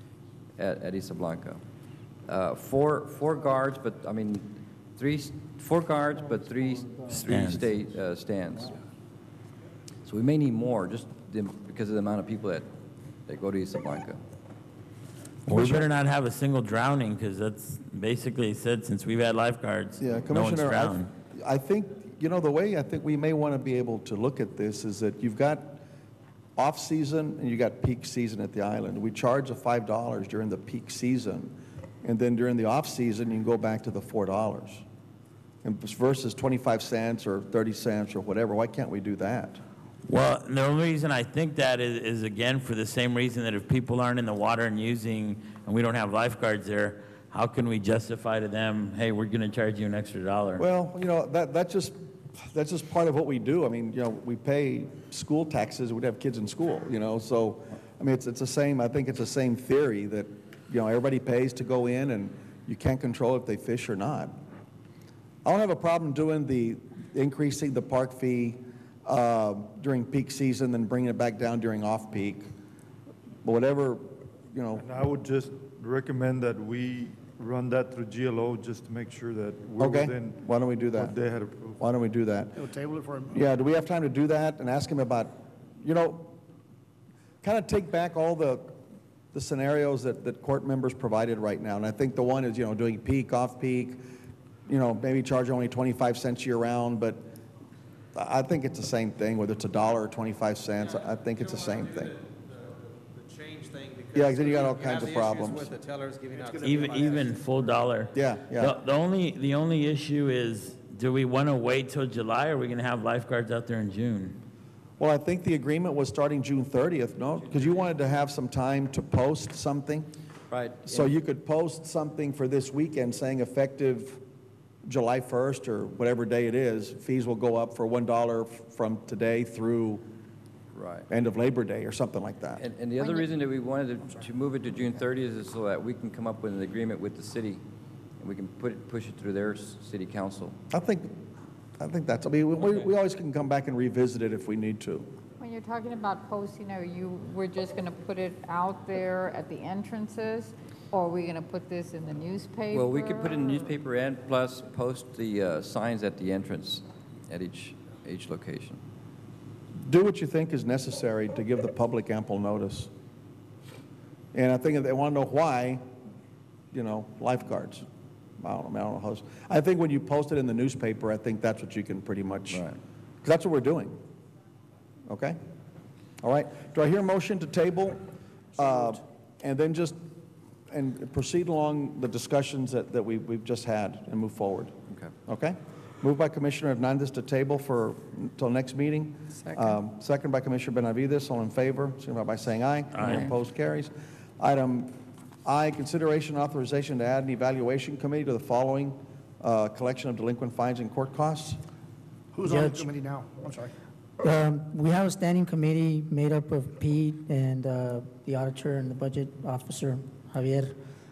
at, at Isablanca. Uh, Four, four guards, but, I mean, three, s- four guards, but three, three Stands. sta- uh, stands. So we may need more, just the- because of the amount of people that, that go to Isablanca. We better not have a single drowning, because that's basically he said, since we've had lifeguards, Yeah, no one's Commissioner, drowned. I- I think, you know, the way I think we may want to be able to look at this is that you've got off-season and you've got peak season at the island. We charge the $5 during the peak season, and then during the off-season, you can go back to the $4. And versus 25 cents or 30 cents or whatever, why can't we do that? Well, the only reason I think that is, is again, for the same reason that if people aren't in the water and using, and we don't have lifeguards there, how can we justify to them, hey, we're going to charge you an extra dollar? Well, you know, that, that's just, that's just part of what we do. I mean, you know, we pay school taxes, we have kids in school, you know, so, I mean, it's, it's the same, I think it's the same theory that, you know, everybody pays to go in and you can't control if they fish or not. I don't have a problem doing the, increasing the park fee uh, during peak season, then bringing it back down during off-peak. But whatever, you know, And I would just recommend that we run that through GLO just to make sure that we're okay, within. why don't we do that? What they had approved. Why don't we do that? We'll table it for him. Yeah, do we have time to do that and ask him about, you know, kind of take back all the, the scenarios that, that court members provided right now. And I think the one is, you know, doing peak, off-peak, you know, maybe charge only 25 cents year-round, but I I think it's the same thing, whether it's a dollar or 25 cents, I I think it's the same thing. the change thing because. Yeah, 'cause then you got all have kinds of the issues problems. With the tellers giving out. Even, even full dollar. Yeah, yeah. The, the only, the only issue is, do we want to wait till July, or are we going to have lifeguards out there in June? Well, I think the agreement was starting June 30th, no? Because you wanted to have some time to post something? Right. So you could post something for this weekend saying effective July 1st or whatever day it is, fees will go up for $1 f- from today through Right. end of Labor Day or something like that. And, and the other reason that we wanted to- to move it to June 30th is so that we can come up with an agreement with the city, and we can put it, push it through their s- city council. I think, I think that's, I mean, we- we, we always can come back and revisit it if we need to. When you're talking about posting, are you, we're just going to put it out there at the entrances? Or are we going to put this in the newspaper? Well, we could put it in the newspaper and plus post the uh, signs at the entrance at each, each location. Do what you think is necessary to give the public ample notice. And I think if they want to know why, you know, lifeguards. I don't know, I mean, I don't know how, else- I think when you post it in the newspaper, I think that's what you can pretty much, Right. because that's what we're doing. Okay? All right. Do I hear a motion to table? Uh, And then just, and proceed along the discussions that, that we, we've just had and move forward. Okay. Okay? Moved by Commissioner Hernandez to table for, until next meeting. Um, Second by Commissioner Benavides, all in favor, signify by saying aye. Aye. Opposed, carries. Item I, consideration authorization to add an evaluation committee to the following uh, collection of delinquent fines and court costs. Who's on the Judge. committee now? I'm sorry. Um, We have a standing committee made up of Pete and uh, the auditor and the budget officer, Javier.